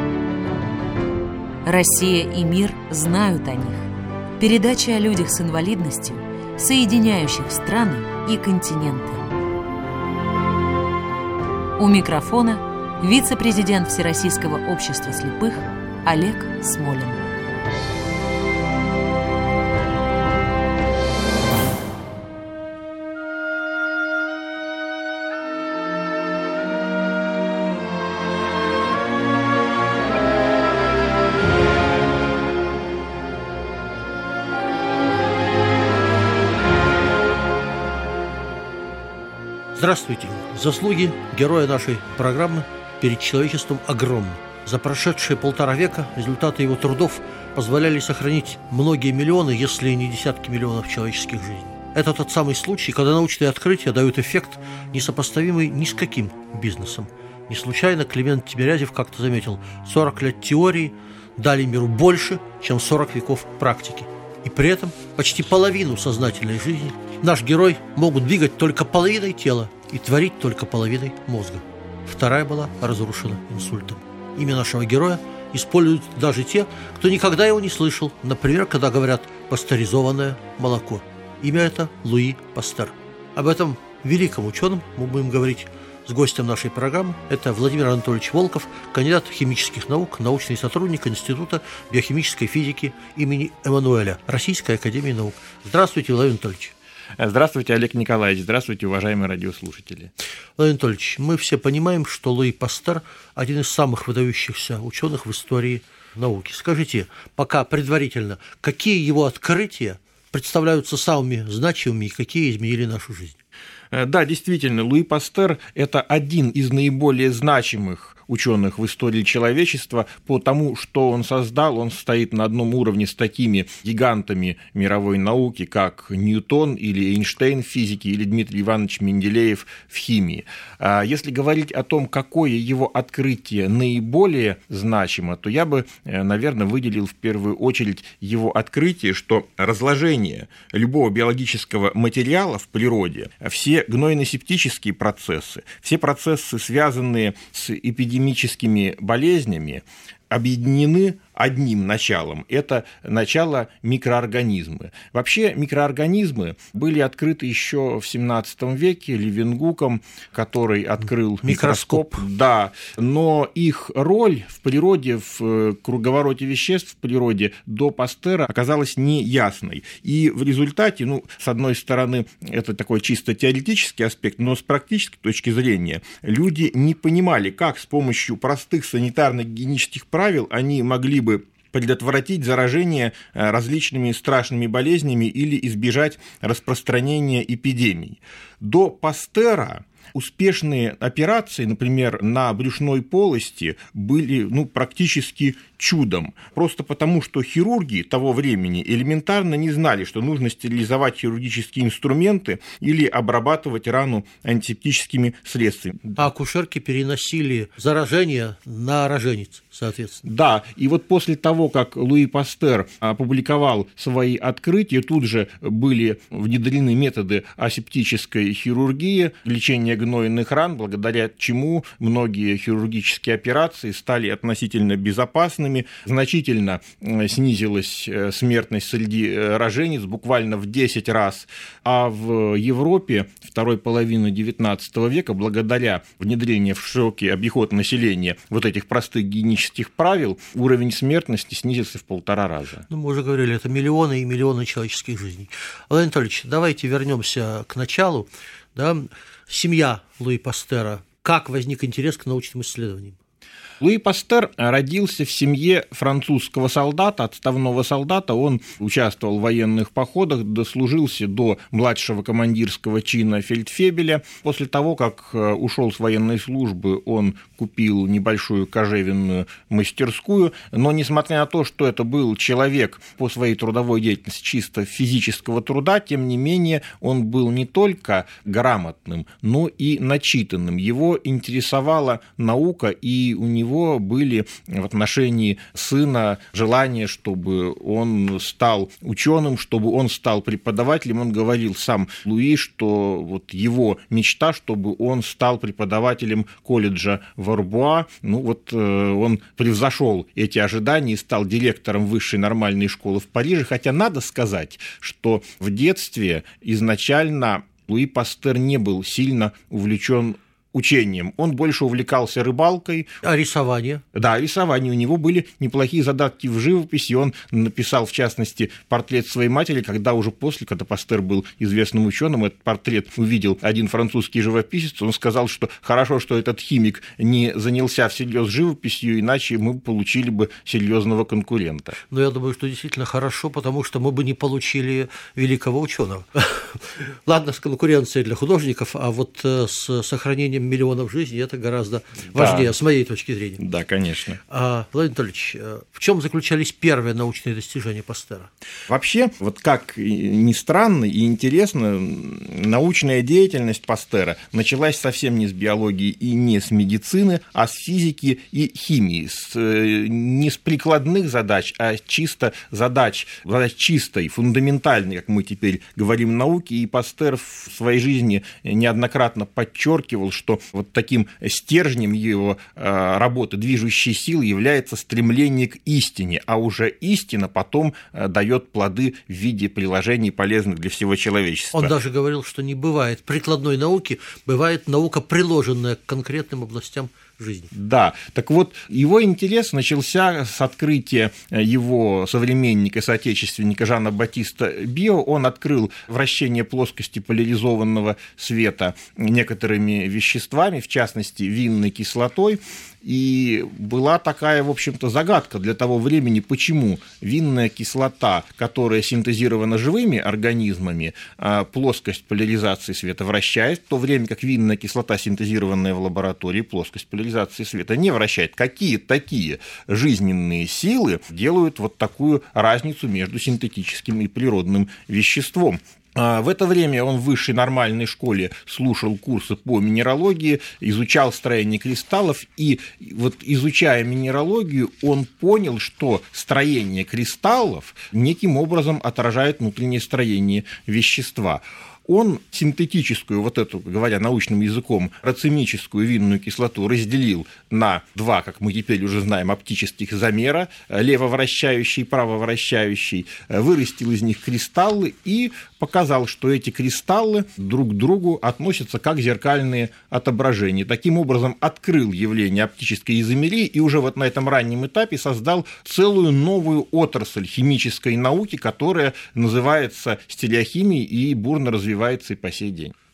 Россия и мир знают о них. Передача о людях с инвалидностью, соединяющих страны и континенты. У микрофона вице-президент Всероссийского общества слепых Олег Смолин. Здравствуйте! Заслуги героя нашей программы перед человечеством огромны. За прошедшие полтора века результаты его трудов позволяли сохранить многие миллионы, если не десятки миллионов человеческих жизней. Это тот самый случай, когда научные открытия дают эффект, несопоставимый ни с каким бизнесом. Не случайно Климент Тимирязев как-то заметил, 40 лет теории дали миру больше, чем 40 веков практики. И при этом почти половину сознательной жизни наш герой могут двигать только половиной тела и творить только половиной мозга. Вторая была разрушена инсультом. Имя нашего героя используют даже те, кто никогда его не слышал, например, когда говорят «пастеризованное молоко». Имя это Луи Пастер. Об этом великом ученом мы будем говорить с гостем нашей программы. Это Владимир Анатольевич Волков, кандидат химических наук, научный сотрудник Института биохимической физики имени Эммануэля Российской Академии Наук. Здравствуйте, Владимир Анатольевич. Здравствуйте, Олег Николаевич. Здравствуйте, уважаемые радиослушатели. Владимир Анатольевич, мы все понимаем, что Луи Пастер – один из самых выдающихся ученых в истории науки. Скажите, пока предварительно, какие его открытия представляются самыми значимыми и какие изменили нашу жизнь? Э, да, действительно, Луи Пастер – это один из наиболее значимых ученых в истории человечества по тому, что он создал, он стоит на одном уровне с такими гигантами мировой науки, как Ньютон или Эйнштейн в физике, или Дмитрий Иванович Менделеев в химии. А если говорить о том, какое его открытие наиболее значимо, то я бы, э, наверное, выделил в первую очередь его открытие, что разложение любого биологического материала в природе, все гнойно-септические процессы, все процессы, связанные с эпидемией, эпидемическими болезнями объединены одним началом. Это начало микроорганизмы. Вообще микроорганизмы были открыты еще в 17 веке Левенгуком, который открыл микроскоп. микроскоп. Да, но их роль в природе, в э, круговороте веществ в природе до Пастера оказалась неясной. И в результате, ну, с одной стороны, это такой чисто теоретический аспект, но с практической точки зрения люди не понимали, как с помощью простых санитарно-гигиенических правил они могли бы предотвратить заражение э, различными страшными болезнями или избежать распространения эпидемий. До Пастера успешные операции, например, на брюшной полости, были ну, практически чудом. Просто потому, что хирурги того времени элементарно не знали, что нужно стерилизовать хирургические инструменты или обрабатывать рану антисептическими средствами. А акушерки переносили заражение на роженец, соответственно. Да, и вот после того, как Луи Пастер опубликовал свои открытия, тут же были внедрены методы асептической хирургии, лечения гнойных ран, благодаря чему многие хирургические операции стали относительно безопасными, значительно э, снизилась э, смертность среди э, рожениц буквально в 10 раз, а в Европе второй половины XIX века, благодаря внедрению в широкий обиход населения вот этих простых гигиенических правил, уровень смертности снизился в полтора раза. Ну, мы уже говорили, это миллионы и миллионы человеческих жизней. Владимир Анатольевич, давайте вернемся к началу. Да? Семья Луи Пастера. Как возник интерес к научным исследованиям? Луи Пастер родился в семье французского солдата, отставного солдата. Он участвовал в военных походах, дослужился до младшего командирского чина фельдфебеля. После того, как э, ушел с военной службы, он купил небольшую кожевенную мастерскую. Но несмотря на то, что это был человек по своей трудовой деятельности чисто физического труда, тем не менее он был не только грамотным, но и начитанным. Его интересовала наука, и у него были в отношении сына желание, чтобы он стал ученым, чтобы он стал преподавателем. Он говорил сам Луи, что вот его мечта, чтобы он стал преподавателем колледжа Варбуа. Ну вот э, он превзошел эти ожидания и стал директором высшей нормальной школы в Париже. Хотя надо сказать, что в детстве изначально Луи Пастер не был сильно увлечен учением. Он больше увлекался рыбалкой. А рисование? Да, рисование. У него были неплохие задатки в живописи. Он написал, в частности, портрет своей матери, когда уже после, когда Пастер был известным ученым, этот портрет увидел один французский живописец. Он сказал, что хорошо, что этот химик не занялся всерьез живописью, иначе мы получили бы серьезного конкурента. Но я думаю, что действительно хорошо, потому что мы бы не получили великого ученого. Ладно, с конкуренцией для художников, а вот э, с сохранением спасением миллионов жизней это гораздо важнее, да. с моей точки зрения. Да, конечно. А, Владимир Анатольевич, э, в чем заключались первые научные достижения Пастера? Вообще, вот как ни странно и интересно, научная деятельность Пастера началась совсем не с биологии и не с медицины, а с физики и химии, с, э, не с прикладных задач, а чисто задач, задач чистой, фундаментальной, как мы теперь говорим, науки, и Пастер в своей жизни неоднократно подчеркивал, что что вот таким стержнем его э, работы, движущей силы является стремление к истине, а уже истина потом э, дает плоды в виде приложений, полезных для всего человечества. Он даже говорил, что не бывает прикладной науки, бывает наука, приложенная к конкретным областям жизни. Да, так вот, его интерес начался с открытия его современника, соотечественника Жана Батиста Био. Он открыл вращение плоскости поляризованного света некоторыми веществами, в частности, винной кислотой. И была такая, в общем-то, загадка для того времени, почему винная кислота, которая синтезирована живыми организмами, а, плоскость поляризации света вращает, в то время как винная кислота, синтезированная в лаборатории, плоскость поляризации света не вращает. Какие такие жизненные силы делают вот такую разницу между синтетическим и природным веществом? А, в это время он в высшей нормальной школе слушал курсы по минералогии, изучал строение кристаллов, и вот изучая минералогию, он понял, что строение кристаллов неким образом отражает внутреннее строение вещества он синтетическую, вот эту, говоря научным языком, рацемическую винную кислоту разделил на два, как мы теперь уже знаем, оптических замера, левовращающий и правовращающий, вырастил из них кристаллы и показал, что эти кристаллы друг к другу относятся как зеркальные отображения. Таким образом, открыл явление оптической изомерии и уже вот на этом раннем этапе создал целую новую отрасль химической науки, которая называется стилиохимией и бурно развивается и по сей день.